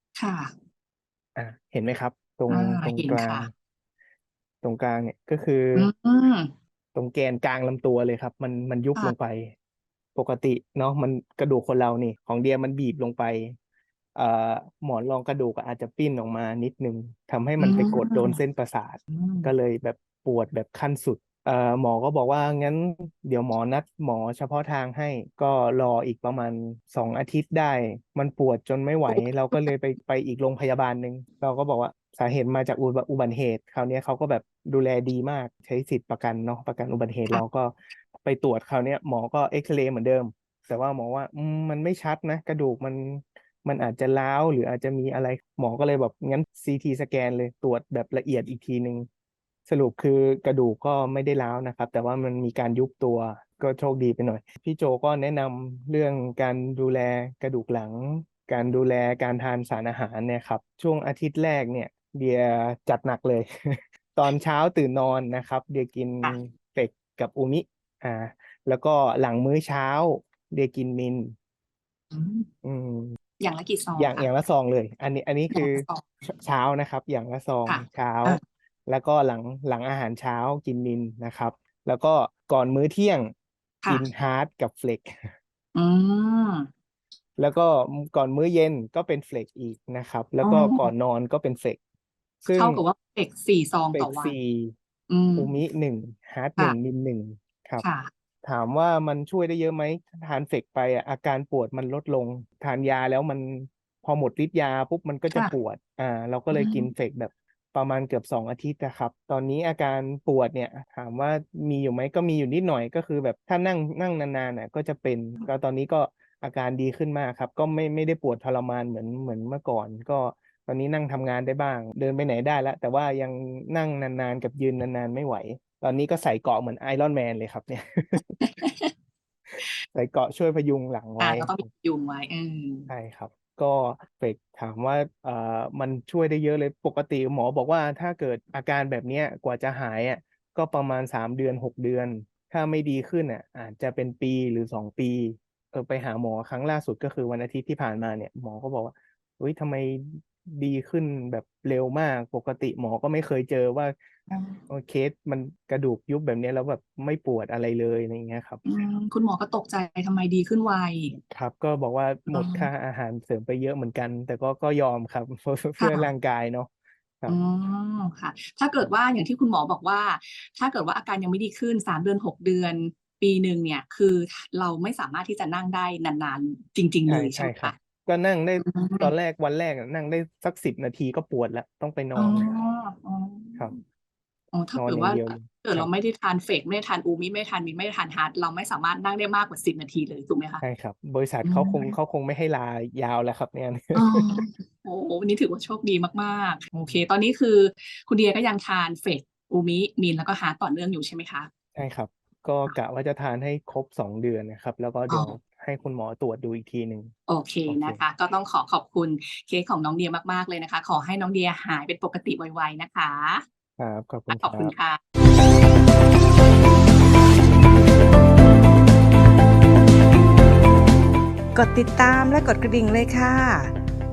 ค่ะอะเห็นไหมครับ ตรงอ่าตรงเห็นกลางค่ะตรงกลางเนี่ยก็คือออืมตรงแกนกลางลำตัวเลยครับ มันมันยุบค่ะลงไป ปกติเนาะมันกระดูกคนเรานี่ ของเดียมันบีบลงไปเอ่อหมอนรองกระดูกอะอาจจะปิ้นออกมานิดนึงทำให้มันไปกดโดนเส้นประสาทอืมก็เลยแบบปวดแบบขั้นสุดเอ่อหมอก็บอกว่างั้น เดี๋ยวหมอนัดหมอเฉพาะทางให้ก็รออีกประมาณสองอาทิตย์ได้ มันปวดจนไม่ไหว เราก็เลยไปไปอีกโรงพยาบาลหนึ่งเราก็บอกว่าสาเหตุมาจากอุบัอุบัติเหตุคราวเนี้ยเขาก็แบบดูแลดีมากใช้สิทธิ์ประกันเนาะประกันอุบัติเหตุค่ะเราก็ ไปตรวจคราวเนี้ยหมอก็เอ็กซเรย์เหมือนเดิม แต่ว่าหมอว่าอืมมันไม่ชัดนะ กระดูกมันมันอาจจะร้าวหรืออาจจะมีอะไรหมอก็เลยแบบงั้นซีทีสแกนเลยตรวจแบบละเอียดอีกทีหนึ่งสรุปคือกระดูกก็ไม่ได้ร้าวนะครับ แต่ว่ามันมีการยุบตัวก็โชคดีไปหน่อย พี่โจก็แนะนำเรื่องการดูแลกระดูกหลัง การดูแลการทานสารอาหารเนี่ยครับ ช่วงอาทิตย์แรกเนี่ย เดียจัดหนักเลย ตอนเช้าตื่นนอนนะครับ เดียกินค่ะเฟกกับอูมิ อ่า แล้วก็หลังมื้อเช้าเดียกินมินอืมอืม อย่างละกี่ซองอย่างคะอย่างละซองเลย อันนี้ อันนี้อย่างคือละซอง เช้านะครับ อย่างละซองค่ะเช้า อ่าแล้วก็หลังหลังอาหารเช้ากินมินนะครับ แล้วก็ก่อนมื้อเที่ยงค่ะ กินฮาร์ดกับเฟลก อืม แล้วก็ก่อนมื้อเย็นก็เป็นเฟลกอีกนะครับ แล้วก็อ๋อก่อนนอนก็เป็นเฟลกซึ่งเท่ากับว่าเด็กสี่ซองเฟลต่อกวัน สี่อืม อูมิหนึ่งฮาร์ดหนึ่ค่ะงมินหนึ่ง ครับ ค่ะ ถามว่ามันช่วยได้เยอะไหมทานเฟกไปอะอาการปวดมันลดลง ทานยาแล้วมันพอหมดฤทธิ์ยาปุ๊บมันก็จะค่ะปวด อ่า เราก็เลยอืม กินเฟกแบบประมาณเกือบสองอาทิตย์นะครับ ตอนนี้อาการปวดเนี่ย ถามว่ามีอยู่ไหมก็มีอยู่นิดหน่อยก็คือแบบถ้านั่งนั่งนานๆน่ะก็จะเป็นก็ตอนนี้ก็อาการดีขึ้นมากครับ ก็ไม่ไม่ได้ปวดทรมานเหมือนเหมือนเมื่อก่อน ก็ตอนนี้นั่งทำงานได้บ้าง เดินไปไหนได้แล้วแต่ว่ายังนั่งนานๆกับยืนนานๆไม่ไหว ตอนนี้ก็ใส่เกราะเหมือนไอรอนแมนเลยครับ เนี่ย ใส่เกราะช่วยพยุงหลังอ่าไว้ก็ต้องมียุงไว้อืมใช่ครับ ก็เฟกถามว่าเอ่อมันช่วยได้เยอะเลยปกติหมอบอกว่าถ้าเกิดอาการแบบเนี้ยกว่าจะหายอะก็ประมาณสามเดือนหกเดือน ถ้าไม่ดีขึ้นอะ อาจจะเป็นปีหรือสองปีเออไปหาหมอครั้งล่าสุดก็คือวันอาทิตย์ที่ผ่านมาเนี่ย หมอก็บอกว่าเฮ้ยทำไม ดีขึ้นแบบเร็วมากปกติหมอก็ไม่เคยเจอว่าอืมเออเคสมันกระดูกยุบแบบเนี้ยแล้วแบบไม่ปวดอะไรเลยอะไรอย่างเงี้ยครับอืมคุณหมอก็ตกใจทำไมดีขึ้นไวครับ ก็บอกว่าหมดอ๋อค่าอาหารเสริมไปเยอะเหมือนกัน แต่ก็ก็ยอมครับเพื่อเพื่อค่ะร่างกายเนาะครับอ๋อค่ะ ถ้าเกิดว่าอย่างที่คุณหมอบอกว่า ถ้าเกิดว่าอาการยังไม่ดีขึ้นสามเดือนหกเดือนปีหนึ่งเนี่ย คือเราไม่สามารถที่จะนั่งได้นานๆ จริง ๆ เลใช่ยใช่ใช่ไหมครัคะบ ก็นั่งได้อืมตอนแรกวันแรกอะนั่งได้สักสิบนาทีก็ปวดแล้วต้องไปนอ๋ออนอ๋อครับ อ๋อถ้านอนเกิดอย่าว่างเดียวเลยเกิดครัเราบ ไม่ได้ทานเฟกไม่ได้ทานอูมิไม่ได้ทานมินไม่ได้ทานฮาร์ดเราไม่สามารถนั่งได้มากกว่าสิบนาทีเลยถูกไหมคะใช่ครับ บริษัทอืเขาคงม เขาคงไม่ให้ลายาวแล้วครับเนี่ย อ๋อโอ้โหวันนี้ถือว่าโชคดีมากๆ โอเค ตอนนี้คือ คุณเดียก็ยังทานเฟกอูมิมินแล้วก็ฮาร์ดต่อเนื่องอยู่ใช่ไหมคะ ใช่ครับ ก็กะว่าจะทานให้ครบสองเดือนนะครับ แล้วก็อ๋เดี๋ยวอ ให้คุณหมอตรวจดูอีกทีหนึ่งโอเคโอเคนะคะ ก็ต้องขอขอบคุณเคสของน้องเดียมากๆเลยนะคะ ขอให้น้องเดียหายเป็นปกติไวๆนะคะครับขอบคุณขอบคคุรัณบค่ะกดติดตามและกดกระดิ่งเลยค่ะ